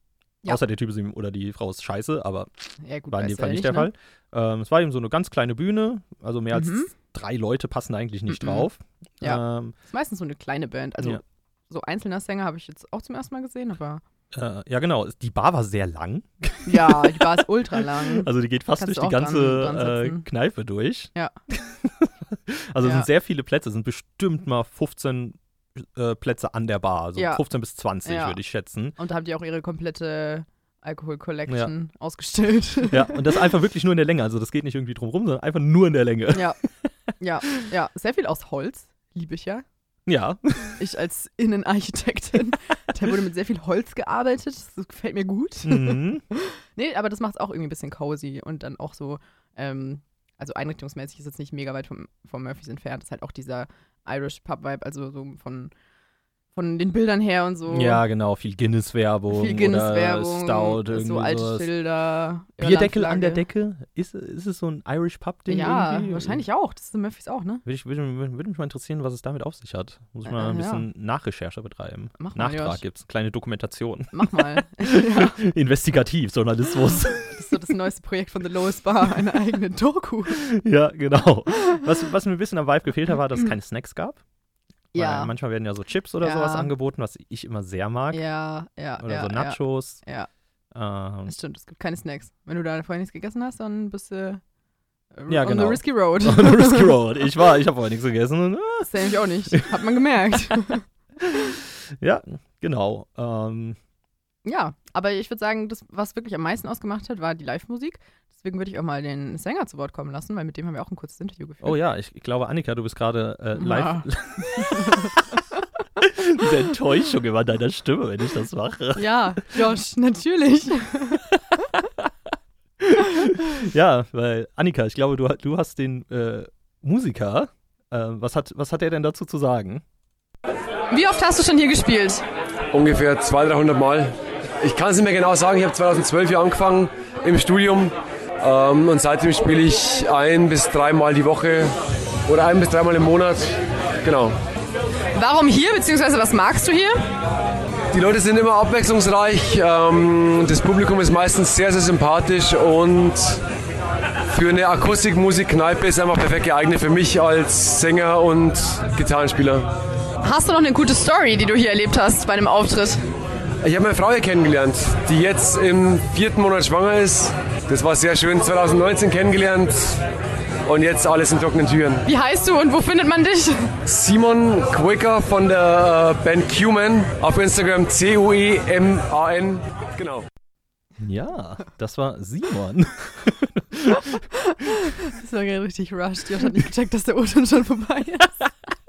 Ja. Außer der Typ ist ihm, oder die Frau ist scheiße, aber Ja, gut, war in dem weißt du Fall ja nicht der ne? Fall. Ähm, es war eben so eine ganz kleine Bühne, also mehr als Mhm. drei Leute passen da eigentlich nicht Mhm. drauf. Ja. Ähm, Ist meistens so eine kleine Band. Also Ja. so einzelner Sänger habe ich jetzt auch zum ersten Mal gesehen, aber äh, ja, genau. Die Bar war sehr lang. ja, die war ist ultra lang. Also die geht fast Kannst durch du die auch dran- ganze dran äh, sitzen. Kneipe durch. Ja. also es Ja. sind sehr viele Plätze, es sind bestimmt mal 15 äh, Plätze an der Bar, so Ja. 15 bis 20 Ja. würde ich schätzen. Und da haben die auch ihre komplette Alkohol-Collection ausgestellt. Ja, und das einfach wirklich nur in der Länge. Also das geht nicht irgendwie drum rum, sondern einfach nur in der Länge. ja, ja, ja. Sehr viel aus Holz, liebe ich ja. Ja, Ich als Innenarchitektin, da wurde mit sehr viel Holz gearbeitet. Das gefällt mir gut. mhm. Nee, aber das macht es auch irgendwie ein bisschen cozy und dann auch so, ähm, also einrichtungsmäßig ist jetzt nicht mega weit vom, vom Murphys entfernt. Ist halt auch dieser Irish Pub-Vibe, also so von, von den Bildern her und so. ja genau. Viel Guinness-Werbung. viel oder Guinness-Werbung, Stout, irgendwie so alte sowas. Schilder. Bierdeckel an der Irlandflagge. Decke? Ist, ist es so ein Irish Pub-Ding? Ja, irgendwie? wahrscheinlich auch. Das ist in Murphys auch, ne? Würde, ich, würde, mich- würde mich mal interessieren, was es damit auf sich hat. Muss ich mal Äh, ein ja. bisschen Nachrecherche betreiben. Mach mal, Nachtrag Josh. gibt es, kleine Dokumentation. Mach mal. ja, Investigativ, Journalismus. das ist so das neueste Projekt von The Lowest Bar, eine eigene Doku. ja, genau. Was, was mir ein bisschen am Vibe gefehlt hat, war, dass es keine Snacks gab. Weil Ja, manchmal werden ja so Chips oder Ja. sowas angeboten, was ich immer sehr mag. ja, ja. Oder ja, so Nachos. Ja. Ja. Ähm, Das stimmt, es gibt keine Snacks. Wenn du da vorher nichts gegessen hast, dann bist du äh, Ja, on genau. the risky road. on the Risky Road. Ich war, ich habe vorher nichts gegessen. Das nämlich auch nicht. Hat man gemerkt. Ja, genau. Ähm, ja, aber ich würde sagen, das, was wirklich am meisten ausgemacht hat, war die Live-Musik. Deswegen würde ich auch mal den Sänger zu Wort kommen lassen, weil mit dem haben wir auch ein kurzes Interview geführt. oh ja, ich glaube, Annika, du bist gerade äh, live. Diese Enttäuschung über deiner Stimme, wenn ich das mache. Ja, Josh, natürlich. Ja, weil Annika, ich glaube, du, du hast den äh, Musiker. Äh, was, hat, was hat er denn dazu zu sagen? Wie oft hast du schon hier gespielt? ungefähr 200, 300 Mal. Ich kann es nicht mehr genau sagen, ich habe 2012 hier angefangen im Studium ähm, und seitdem spiele ich ein bis dreimal die Woche oder ein bis dreimal im Monat. Genau. Warum hier, beziehungsweise was magst du hier? Die Leute sind immer abwechslungsreich, ähm, das Publikum ist meistens sehr, sehr sympathisch und für eine Akustikmusik-Kneipe ist einfach perfekt geeignet für mich als Sänger und Gitarrenspieler. Hast du noch eine gute Story, die du hier erlebt hast bei einem Auftritt? Ich habe meine Frau hier kennengelernt, die jetzt im vierten Monat schwanger ist. Das war sehr schön, 2019 kennengelernt und jetzt alles in trockenen Türen. Wie heißt du und wo findet man dich? Simon Quicker von der äh, Band Q-Man auf Instagram E C-U-E-M-A-N. Genau. Ja, das war Simon. Das war gerade richtig rushed. Josh hat nicht gecheckt, dass der O-Ton schon vorbei ist.